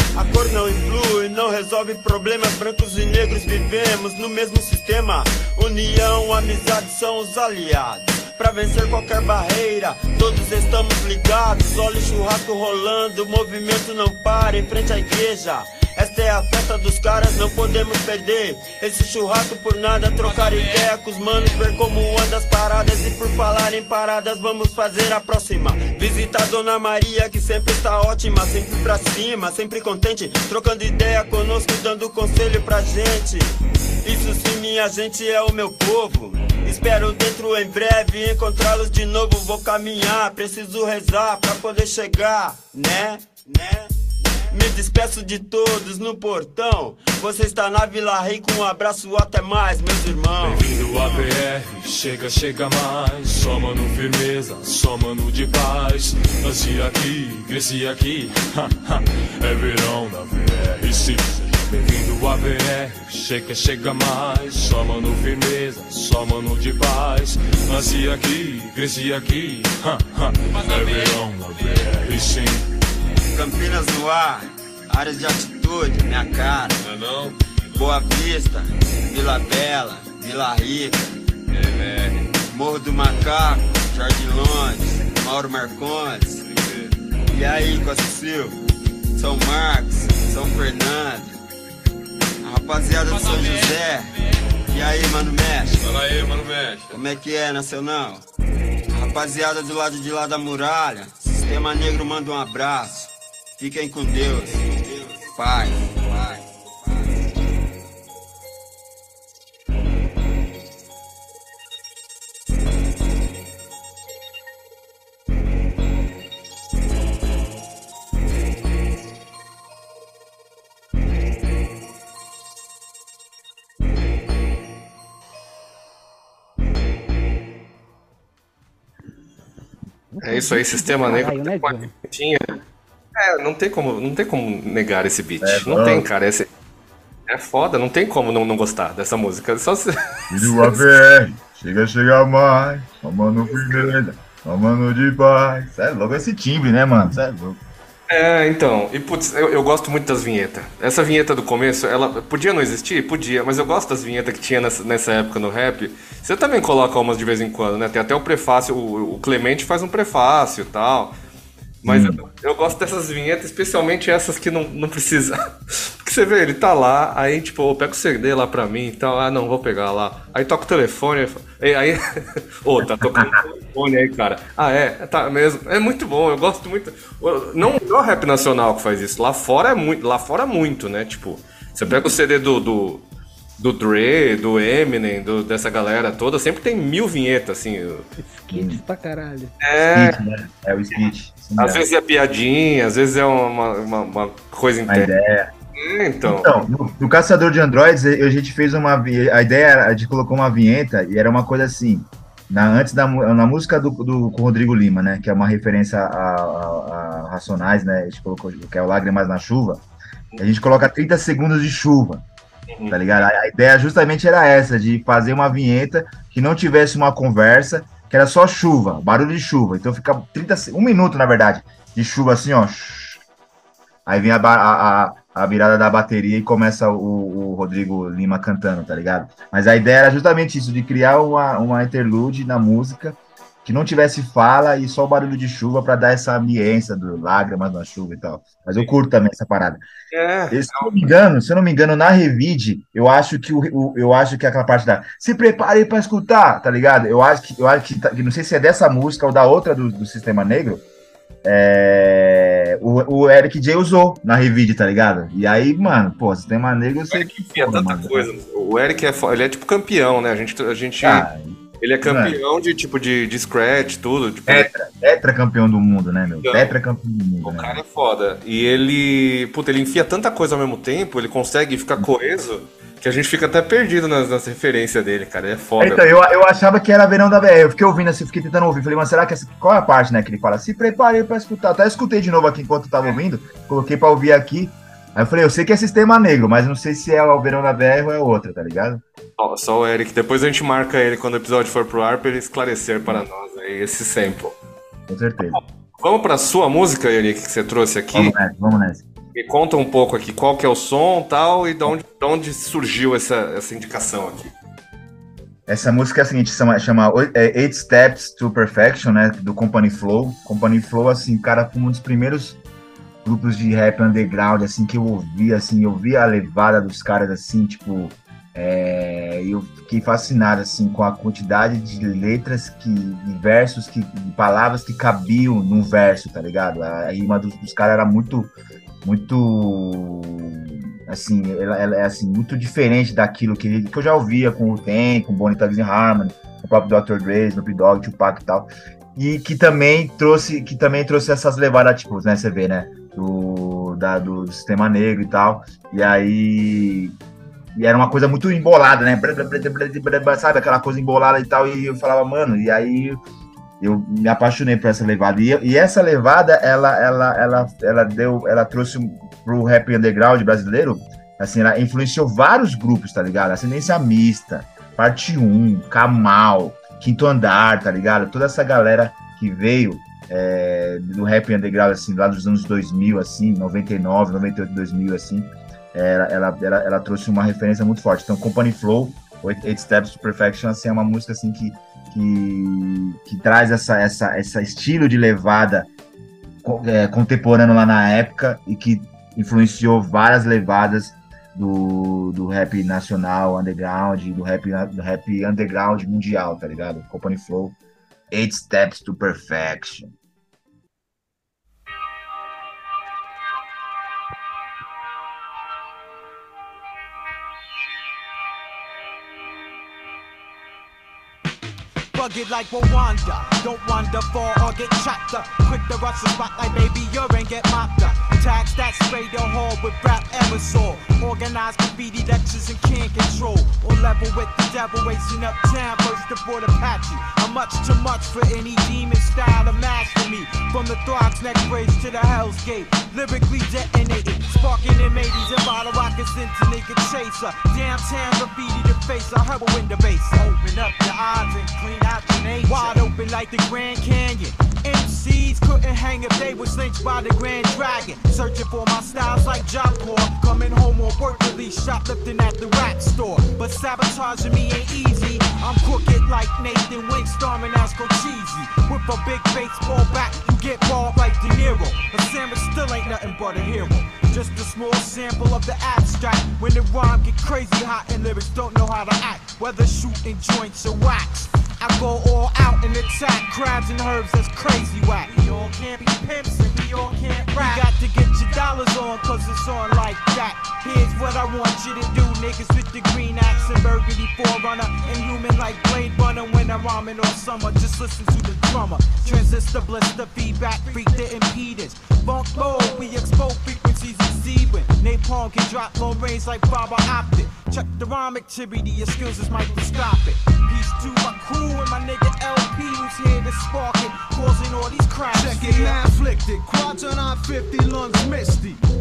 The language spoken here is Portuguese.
A cor não influi, não resolve problemas. Brancos e negros vivemos no mesmo sistema. União, amizade são os aliados. Pra vencer qualquer barreira, todos estamos ligados. Olha o churrasco rolando, o movimento não para em frente à igreja. Esta é a festa dos caras, não podemos perder. Esse churrasco por nada, trocar ideia com os manos, ver como anda as paradas. E por falar em paradas, vamos fazer a próxima. Visita a Dona Maria, que sempre está ótima, sempre pra cima, sempre contente. Trocando ideia conosco, dando conselho pra gente. Isso sim, minha gente, é o meu povo. Espero dentro em breve encontrá-los de novo. Vou caminhar, preciso rezar pra poder chegar, né? Né? Me despeço de todos no portão. Você está na Vila Rei com um abraço, até mais, meus irmãos. Bem-vindo à BR, chega, chega mais. Só mano firmeza, só mano de paz. Nasci aqui, cresci aqui. É verão na BR, sim. Bem-vindo à BR, chega, chega mais. Só mano firmeza, só mano de paz. Nasci aqui, cresci aqui. É verão na BR, sim. Campinas no ar, áreas de atitude, minha cara. Não é não? Boa Vista, Vila Bela, Vila Rica, Morro do Macaco, Jardim Londres, Mauro Marcondes. E aí, Costa Silva, São Marcos, São Fernando, a rapaziada do São José. E aí, mano mestre? Fala aí, mano mestre. Como é que é, nacional? A rapaziada do lado de lá da muralha, Sistema Negro manda um abraço. Fiquem com Deus. Pai. Pai. É isso aí, Sistema Negro. Caralho, né. É, não tem como, não tem como negar esse beat. É, não tem, cara. Esse, é foda, não tem como não, não gostar dessa música. Só se. Filho AVR, chega, chega mais. Tomando firmeza, tomando de paz. É louco esse timbre, né, mano? É louco. É, então, e putz, eu, eu gosto muito das vinhetas. Essa vinheta do começo, ela podia não existir? Podia, mas eu gosto das vinhetas que tinha nessa, nessa época no rap. Você também coloca umas de vez em quando, né? Tem até o prefácio, o, o Clemente faz um prefácio e tal. Mas eu, eu gosto dessas vinhetas, especialmente essas que não, não precisa. Porque você vê, ele tá lá, aí tipo, ô, pega o CD lá pra mim e tal. Ah, não, vou pegar lá. Aí toca o telefone, aí fala- aí. Ô, tá tocando o telefone aí, cara. Ah, é, tá mesmo. É muito bom, eu gosto muito. Não, não é o rap nacional que faz isso. Lá fora é muito, lá fora é muito, né? Tipo, você pega o CD do. do do Dre, do Eminem, do- dessa galera toda, sempre tem mil vinhetas, assim. Skits pra caralho. É, Skit, né? É o skit. Às vezes é piadinha, às vezes é uma, uma, uma coisa interna. ideia. É, Então, Então, no, no Caçador de Androids, a gente fez uma. A ideia era, a gente colocou uma vinheta e era uma coisa assim. Na, antes da na música do, do com o Rodrigo Lima, né? Que é uma referência a, a- a Racionais, né? A gente colocou que é o Lágrimas na Chuva. A gente coloca 30 segundos de chuva. Tá ligado? A, a ideia justamente era essa, de fazer uma vinheta que não tivesse uma conversa, que era só chuva, barulho de chuva. Então fica 30, se- um minuto, na verdade, de chuva assim, ó. Aí vem a, a, a virada da bateria e começa o, o Rodrigo Lima cantando, tá ligado? Mas a ideia era justamente isso, de criar uma, uma interlude na música que não tivesse fala e só o barulho de chuva para dar essa ambiência do lágrimas na chuva e tal. Mas eu curto também essa parada. é. Se eu não me engano, se eu não me engano, na Revide, eu acho que o, o- eu acho que aquela parte da se prepare para escutar, tá ligado? Eu acho que eu acho que, tá- que não sei se é dessa música ou da outra do, do Sistema Negro. é, o, o Eric J usou na Revide, tá ligado? E aí, mano, pô, Sistema Negro, eu sei que enfia tanta coisa. O Eric é, ele é tipo campeão, né? A gente, a gente Ah, ele é campeão de tipo de, de scratch, tudo. Tipo, tetra, tetra campeão do mundo, né, meu? Então, Tetra campeão do mundo, O né? cara é foda. E ele, puta, ele enfia tanta coisa ao mesmo tempo, ele consegue ficar coeso, que a gente fica até perdido nas, nas referências dele, cara. Ele é foda. Então, eu, eu achava que era verão da BR. Eu fiquei ouvindo assim, fiquei tentando ouvir. Falei, mas será que essa. Qual é a parte, né? Que ele fala? Se prepare pra escutar. Até escutei de novo aqui enquanto eu tava ouvindo. Coloquei pra ouvir aqui. Aí eu falei, eu sei que é sistema negro, mas não sei se é o verão da BR ou é outra, tá ligado? Só, só o Eric. Depois a gente marca ele quando o episódio for pro ar pra ele esclarecer para nós aí esse sample. Com certeza. Vamos pra sua música, Eric, que você trouxe aqui. Vamos nessa, vamos nessa. Me conta um pouco aqui qual que é o som e tal, e de onde, de onde surgiu essa, essa indicação aqui. Essa música é a seguinte, chama, chama é, Eight Steps to Perfection, né? Do Company Flow. Company Flow, assim, cara, foi um dos primeiros grupos de rap underground, assim, que eu ouvi, assim, eu vi a levada dos caras, assim, tipo, é, eu fiquei fascinado, assim, com a quantidade de letras que, de versos, que, de palavras que cabiam num verso, tá ligado? A, a rima dos, dos caras era muito, muito, assim, ela, ela é, assim, muito diferente daquilo que, que eu já ouvia com o Ten, com Bonnie Thugs Harmony, o próprio Dr. Dre, Snoop Dogg, Tupac e tal, e que também trouxe, que também trouxe essas levadas, tipo, né, você vê, né, do, da, do sistema negro e tal, e aí e era uma coisa muito embolada, né, sabe, aquela coisa embolada e tal, e eu falava, mano, e aí eu me apaixonei por essa levada, e, e essa levada, ela, ela, ela, ela deu, ela trouxe pro rap underground brasileiro, assim, ela influenciou vários grupos, tá ligado, Ascendência Mista, Parte 1, Kamal, Quinto Andar, tá ligado? Toda essa galera que veio é, do rap underground, assim, lá dos anos 2000, assim, 99, 98, 2000, assim, ela, ela, ela, ela trouxe uma referência muito forte. Então, Company Flow, Eight Eight Steps to Perfection, assim, é uma música, assim, que, que, que traz essa, essa, essa estilo de levada é, contemporâneo lá na época e que influenciou várias levadas do, do rap nacional, underground, do rap, do rap underground mundial, tá ligado? Company Flow, Eight Steps to Perfection. Rugged like Rwanda. Don't wander far or get chopped up. Quick to rush the spot like baby urine get mopped up. Tax that spray the hall with rap aerosol. Organized graffiti lectures and can't control. On level with the devil, racing uptown, first aboard Apache. I'm much too much for any demon style to master me. From the Throgs neck bridge to the Hell's Gate. Lyrically detonated, sparking in 80s and bottle rockets into nigga chaser. Downtown graffiti the face, I heroin the base. Open up your eyes and clean out your nature. Wide open like the Grand Canyon. MCs couldn't hang if they was lynched by the Grand Dragon. Searching for my styles like Job. Coming home on work release, shoplifting at the rap store. But sabotaging me ain't easy. I'm crooked like Nathan Wink, storming as Cheesy. With a big baseball bat, you get balled like De Niro. But Sandwich still ain't nothing but a hero. Just a small sample of the abstract. When the rhyme get crazy hot and lyrics don't know how to act. Whether shooting joints or wax. I go all out and attack crabs and herbs that's crazy whack. We all can't be pimps and we all can't You got to get your dollars on cause it's on like that. Here's what I want you to do, niggas with the green axe and burgundy forerunner. Inhuman like Blade Runner when I'm rhyming all summer. Just listen to the drummer. Transistor blister, feedback, freak the impedance. Funk mode, we expose frequencies exceeding. Napalm can drop long range like fiber optic. Check the rhyme activity, your skills is microscopic. Peace to my crew and my nigga LP who's here to spark it, causing all these cracks. Check it, man, afflicted. Quadrant 50 lungs misty.